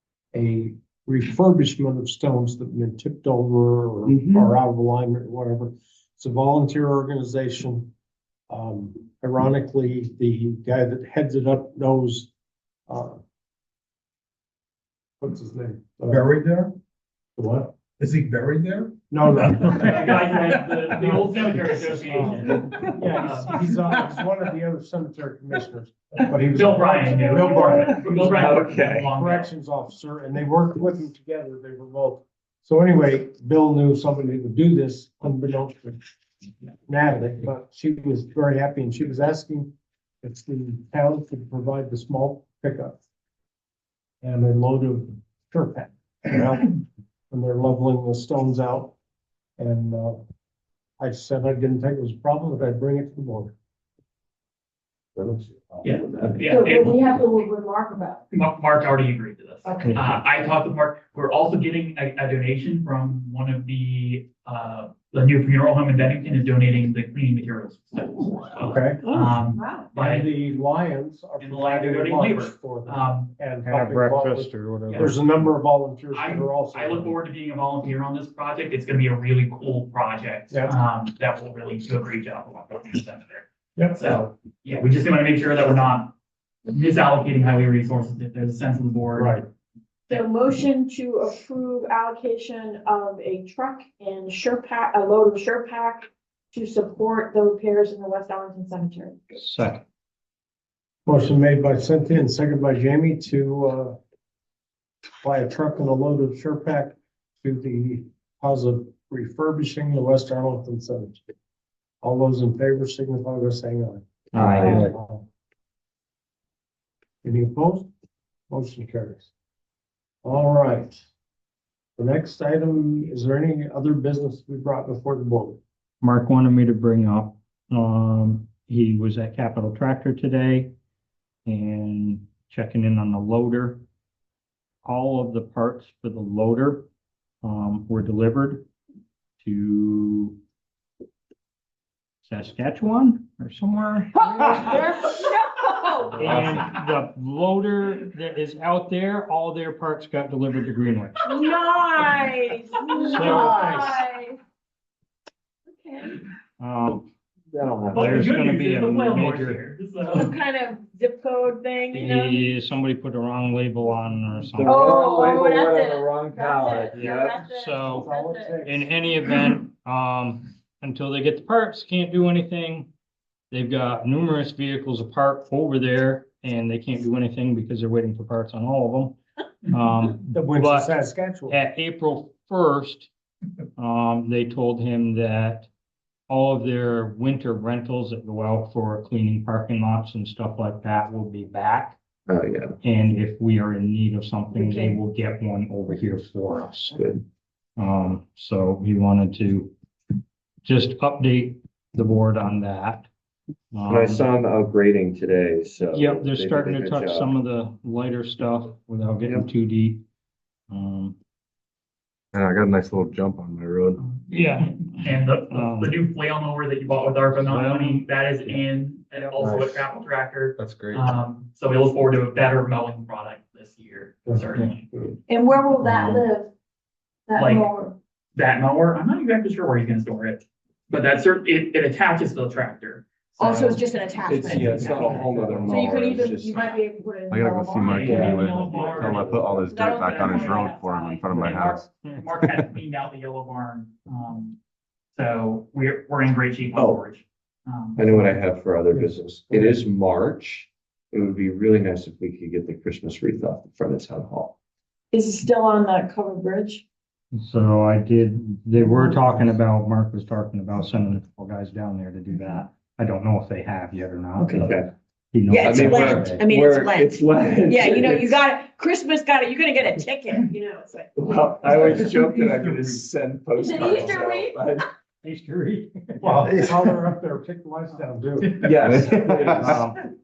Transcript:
a refurbishment of stones that have been tipped over or Mhm. are out of alignment, or whatever. It's a volunteer organization. Um, ironically, the guy that heads it up knows, uh, what's his name? Uh, Buried there? What? Is he buried there? No, no. The guy who had the, the old cemetery association. Yeah, uh, he's, he's on, he's one of the other cemetery commissioners, but he was. Bill Bryan. yeah, Bill Bryan, Bill Bryan. Okay. Long back. corrections officer, and they worked with him together, they were both. So anyway, Bill knew somebody who would do this unbeknownst to Natalie, but she was very happy and she was asking if the town could provide the small pickup and a load of dirt pack, you know, and they're leveling the stones out. And, uh, I said I didn't think it was a problem, but I'd bring it to the board. Yeah, yeah, So then and we have to remark about. Mark, Mark already agreed to this. Okay. Uh, I talked with Mark, we're also getting a, a donation from one of the, uh, the new funeral home in Bennington is donating the cleaning materials. Okay. Um, Wow. And by, the Lions are. And the Lions are providing donating lunch labor. For them. um, And Have helping volunteer- breakfast or whatever. There's a number of volunteers that are also. I look forward to being a volunteer on this project. It's gonna be a really cool project. Yeah. Um, that will really do a great job of what we're doing there. Yep. So, yeah, we just wanna make sure that we're not misallocating highway resources if there's a sense of the board. Right. So motion to approve allocation of a truck and SurePac, a load of SurePac to support the repairs in the West Arlington Cemetery. Second. Motion made by Cynthia and seconded by Jamie to, uh, buy a truck and a load of Surepac to the cause of refurbishing the West Arlington Cemetery. All those in favor signify by saying aye. Uh, Any opposed? Motion carries. All right. The next item, is there any other business we brought before the board? Mark wanted me to bring up, um, he was at Capital Tractor today and checking in on the loader. All of the parts for the loader, um, were delivered to Saskatchewan or somewhere. No. And the loader that is out there, all their parts got delivered to Greenwich. Nice, nice. Okay, Um, But the There's good gonna news be is a the whale door's major- Oh, here, some so- kind of zip code thing, you know? he- somebody put the wrong label on or something. Oh, oh, that's went on it. the wrong pallet, That's it. yeah. That's it. So- That's it. In any event, um, until they get the parts, can't do anything. They've got numerous vehicles apart over there and they can't do anything because they're waiting for parts on all of them. Um, That went But- to Saskatchewan. at April first, um, they told him that all of their winter rentals that go out for cleaning parking lots and stuff like that will be back. Oh, yeah, And if we are in need of something, they Okay. will get one over here for us. good. Um, so we wanted to just update the board on that. And I Um, saw them upgrading today, so. Yep, they're they did a starting to good touch job. some of the lighter stuff without getting Yep. too deep. Um, And I got a nice little jump on my road. yeah, And the, the- the new flail mower that you bought with ARPA Flail. money, that is in, and also a Nice. travel tractor. That's great. Um, so we look forward to a better mowing product this year, certainly. And where will that live? That Like- mower? That mower, I'm not exactly sure where he's gonna store it, but that cer, it, it attaches to the tractor. So- Also, it's just an attachment. It's, yeah, it's not a whole nother So you mower, could it's even, just, you might be able to put it in. I gotta go see Mike Yeah. anyway. Tell him I put all this dirt back on his road for him in front of my house. Hmm. Mark had cleaned out the yellow barn, um, so we're, we're in great shape on Oh. storage. Um, I know what I have for other business. It is March. It would be really nice if we could get the Christmas wreath off the front of town hall. Is it still on the covered bridge? so I did, they were talking about, Mark was talking about sending a couple guys down there to do that. I don't know if they have yet or not. but Okay. he knows Yeah, it's about Lent. it. I mean, it's Where- Lent. It's Lent. Yeah, you know, you got, it. Christmas got it, you're gonna get a ticket, you know, it's like. Well, I always joke that I'm gonna send Is it postcards Easter out, wreath? but- Easter Eve. Well, while they're up there, take the lights down, do. Yes.